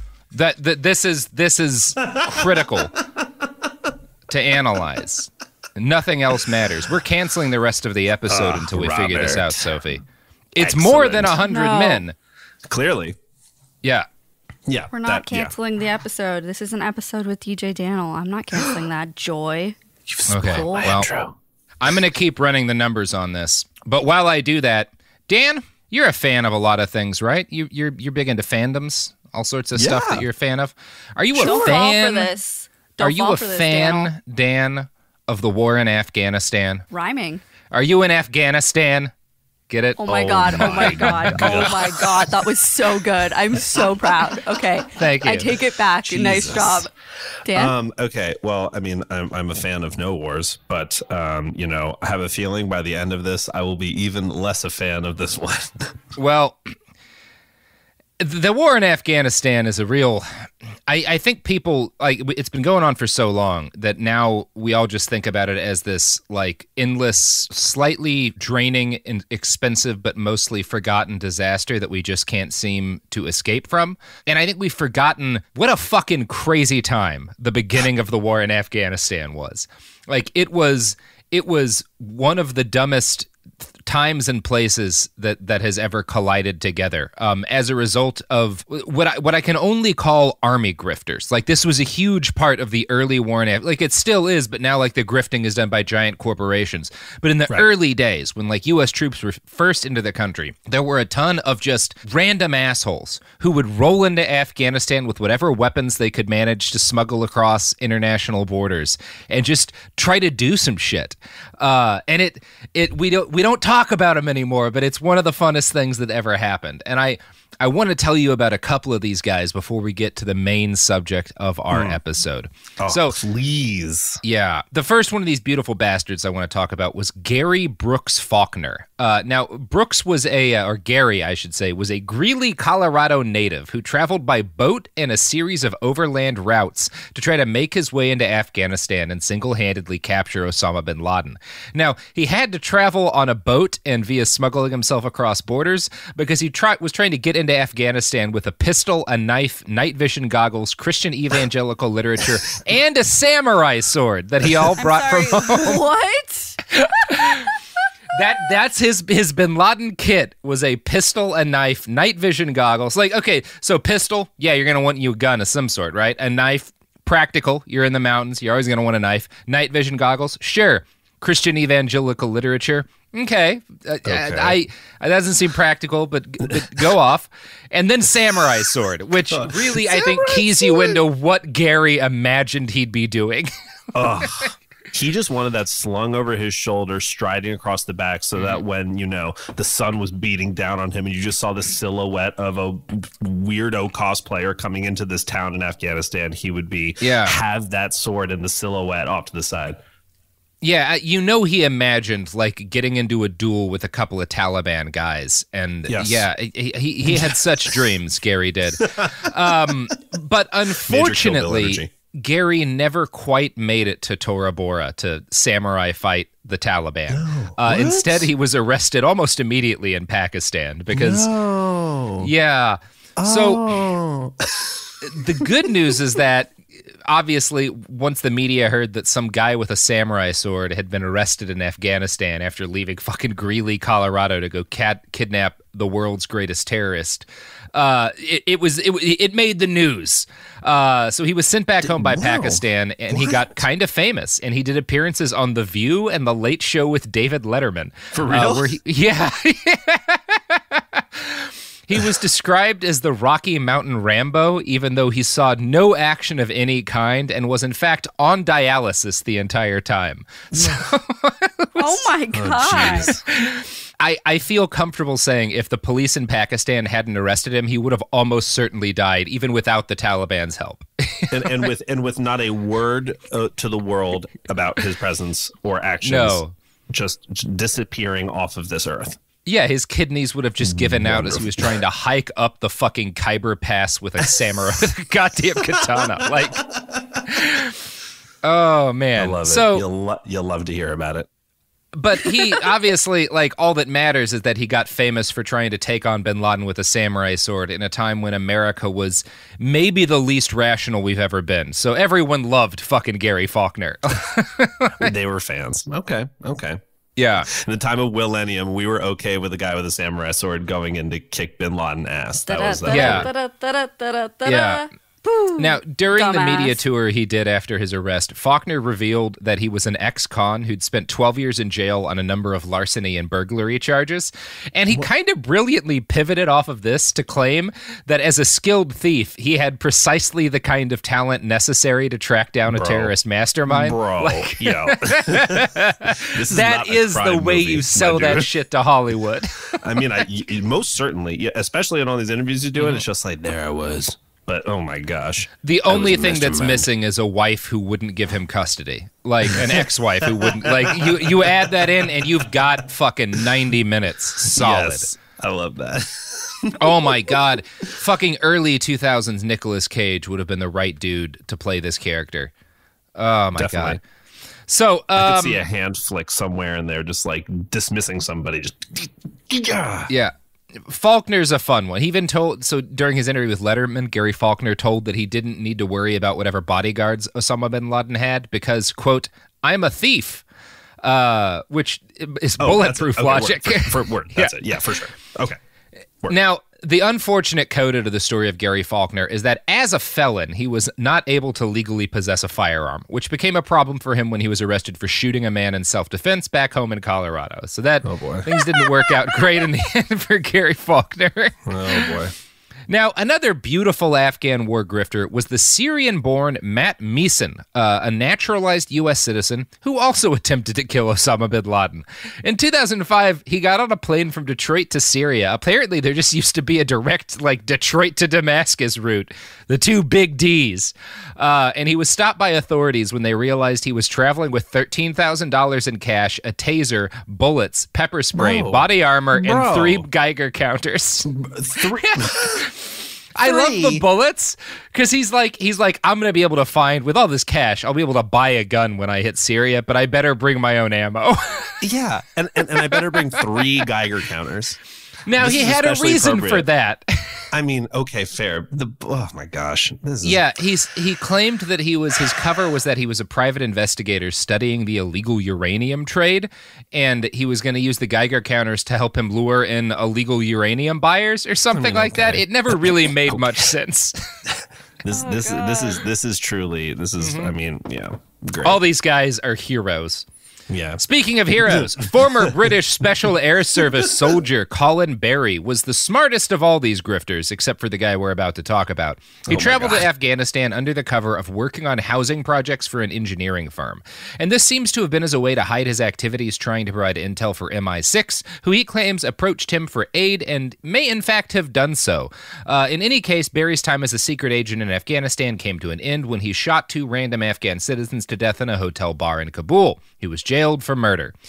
That, that this is this is critical to analyze. Nothing else matters. We're canceling the rest of the episode Ah, until we figure this out, Sophie. It's more than a hundred No. men. Clearly. Yeah. Yeah. We're not that- yeah. canceling the episode. This is an episode with DJ Daniel. I'm not canceling that. Joy. Okay. Cool. My Well, intro. I'm going to keep running the numbers on this. But while I do that, Dan, you're a fan of a lot of things, right? You, you're you're big into fandoms, all sorts of stuff Yeah. that you're a fan of. Are you Don't a fall fan? for this. Don't Are you fall a for this, fan, Daniel. Dan, of the war in Afghanistan? Rhyming. Are you in Afghanistan? Get it? Oh my god. Oh my god. Oh my god. That was so good. I'm so proud. Okay. Thank you. I take it back. Nice job. Dan? Um, okay, well, I mean, I'm, I'm a fan of no wars, but um, you know, I have a feeling by the end of this, I will be even less a fan of this one. Well, the war in Afghanistan is a real. I, I think people like it's been going on for so long that now we all just think about it as this like endless, slightly draining and expensive, but mostly forgotten disaster that we just can't seem to escape from. And I think we've forgotten what a fucking crazy time the beginning of the war in Afghanistan was. Like it was, it was one of the dumbest times and places that that has ever collided together um, as a result of what I, what I can only call army grifters. Like this was a huge part of the early war in Af- like it still is, but now like the grifting is done by giant corporations. But in the early days, when like U.S. troops were first into the country, there were a ton of just random assholes who would roll into Afghanistan with whatever weapons they could manage to smuggle across international borders and just try to do some shit. Uh, and it it we don't we don't talk about him anymore, but it's one of the funnest things that ever happened. And I I want to tell you about a couple of these guys before we get to the main subject of our episode. Oh, So please. yeah. The first one of these beautiful bastards I want to talk about was Gary Brooks Faulkner. Uh, now, Brooks was a, uh, or Gary, I should say, was a Greeley, Colorado native who traveled by boat and a series of overland routes to try to make his way into Afghanistan and single handedly capture Osama bin Laden. Now, he had to travel on a boat and via smuggling himself across borders because he try- was trying to get into Afghanistan with a pistol, a knife, night vision goggles, Christian evangelical literature, and a samurai sword that he all brought from home. what? That that's his his Bin Laden kit was a pistol, a knife, night vision goggles. Like okay, so pistol, yeah, you're gonna want you a gun of some sort, right? A knife, practical. You're in the mountains, you're always gonna want a knife. Night vision goggles, sure. Christian evangelical literature, okay. Uh, I, I that doesn't seem practical, but, but go off. And then samurai sword, which really I think keys you into what Gary imagined he'd be doing. He just wanted that slung over his shoulder, striding across the back, so Mm-hmm. that when you know the sun was beating down on him, and you just saw the silhouette of a weirdo cosplayer coming into this town in Afghanistan, he would be Yeah. have that sword and the silhouette off to the side. Yeah, you know he imagined like getting into a duel with a couple of Taliban guys, and Yes. yeah, he, he had such dreams. Gary did, um, but unfortunately. Gary never quite made it to Tora Bora to samurai fight the Taliban. uh, instead, he was arrested almost immediately in Pakistan because Oh, yeah. So the good news is that obviously once the media heard that some guy with a samurai sword had been arrested in Afghanistan after leaving fucking Greeley, Colorado to go cat- kidnap the world's greatest terrorist, uh, it, it was it, it made the news. Uh, so he was sent back home by. Pakistan, and he got kind of famous. And he did appearances on The View and The Late Show with David Letterman. For real? where he, yeah. He was described as the Rocky Mountain Rambo, even though he saw no action of any kind and was, in fact, on dialysis the entire time. So Oh my god. I, I feel comfortable saying if the police in Pakistan hadn't arrested him, he would have almost certainly died, even without the Taliban's help. and, and with and with not a word uh, to the world about his presence or actions. No. Just disappearing off of this earth. Yeah, his kidneys would have just given out as he was trying to hike up the fucking Khyber Pass with a samurai with a goddamn katana. Like, oh man. I love it. So, you'll, lo- you'll love to hear about it. but he obviously like all that matters is that he got famous for trying to take on bin Laden with a samurai sword in a time when America was maybe the least rational we've ever been. So everyone loved fucking Gary Faulkner. they were fans. Okay, okay. Yeah. In the time of Millennium, we were okay with a guy with a samurai sword going in to kick Bin Laden ass. That was that. Yeah. Yeah. Yeah. Now, during the media tour he did after his arrest, Faulkner revealed that he was an ex con who'd spent 12 years in jail on a number of larceny and burglary charges. And he kind of brilliantly pivoted off of this to claim that as a skilled thief, he had precisely the kind of talent necessary to track down a Bro. terrorist mastermind. Bro, Like, yo. is that not a is the way movie, you sell that shit to Hollywood. I mean, I y- most certainly, yeah, especially in all these interviews you're Mm-hmm. doing, it's just like there I was. But oh my gosh, The only thing that's missing is a wife who wouldn't give him custody, like an ex-wife who wouldn't. Like you, you add that in, and you've got fucking ninety minutes solid. Yes, I love that. Oh my god, fucking early two thousands Nicolas Cage would have been the right dude to play this character. Oh my Definitely. god. So I um, could see a hand flick somewhere in there, just like dismissing somebody. Just yeah. Yeah. Faulkner's a fun one. He even told so during his interview with Letterman, Gary Faulkner told that he didn't need to worry about whatever bodyguards Osama bin Laden had because, quote, I'm a thief. Uh, which is Oh, bulletproof that's it. Okay, logic. Word, for, for word. That's it. Yeah, for sure. Okay. Word. Now, the unfortunate coda to the story of Gary Faulkner is that as a felon, he was not able to legally possess a firearm, which became a problem for him when he was arrested for shooting a man in self defense back home in Colorado. So that Oh, boy. things didn't work out great in the end for Gary Faulkner. Oh boy. Now, another beautiful Afghan war grifter was the Syrian born Matt Meeson, uh, a naturalized U.S. citizen who also attempted to kill Osama bin Laden. In 2005, he got on a plane from Detroit to Syria. Apparently, there just used to be a direct, like, Detroit to Damascus route, the two big D's. Uh, and he was stopped by authorities when they realized he was traveling with $13,000 in cash, a taser, bullets, pepper spray, Bro. body armor, Bro. and three Geiger counters. Three. I love the bullets because he's like he's like I'm gonna be able to find with all this cash I'll be able to buy a gun when I hit Syria but I better bring my own ammo. yeah, and, and and I better bring three Geiger counters. Now This he had a reason for that. I mean, okay, fair. The oh my gosh, this is yeah, he's he claimed that he was his cover was that he was a private investigator studying the illegal uranium trade and he was going to use the Geiger counters to help him lure in illegal uranium buyers or something like that. It never really made much sense. this Oh, this this is this is truly this is. I mm-hmm. mean, yeah, great. all these guys are heroes. Yeah, Speaking of heroes, former British Special Air Service soldier Colin Barry was the smartest of all these grifters, except for the guy we're about to talk about. He traveled to Afghanistan under the cover of working on housing projects for an engineering firm. And this seems to have been as a way to hide his activities trying to provide intel for MI6, who he claims approached him for aid and may in fact have done so. Uh, in any case, Barry's time as a secret agent in Afghanistan came to an end when he shot two random Afghan citizens to death in a hotel bar in Kabul. He was jailed for murder.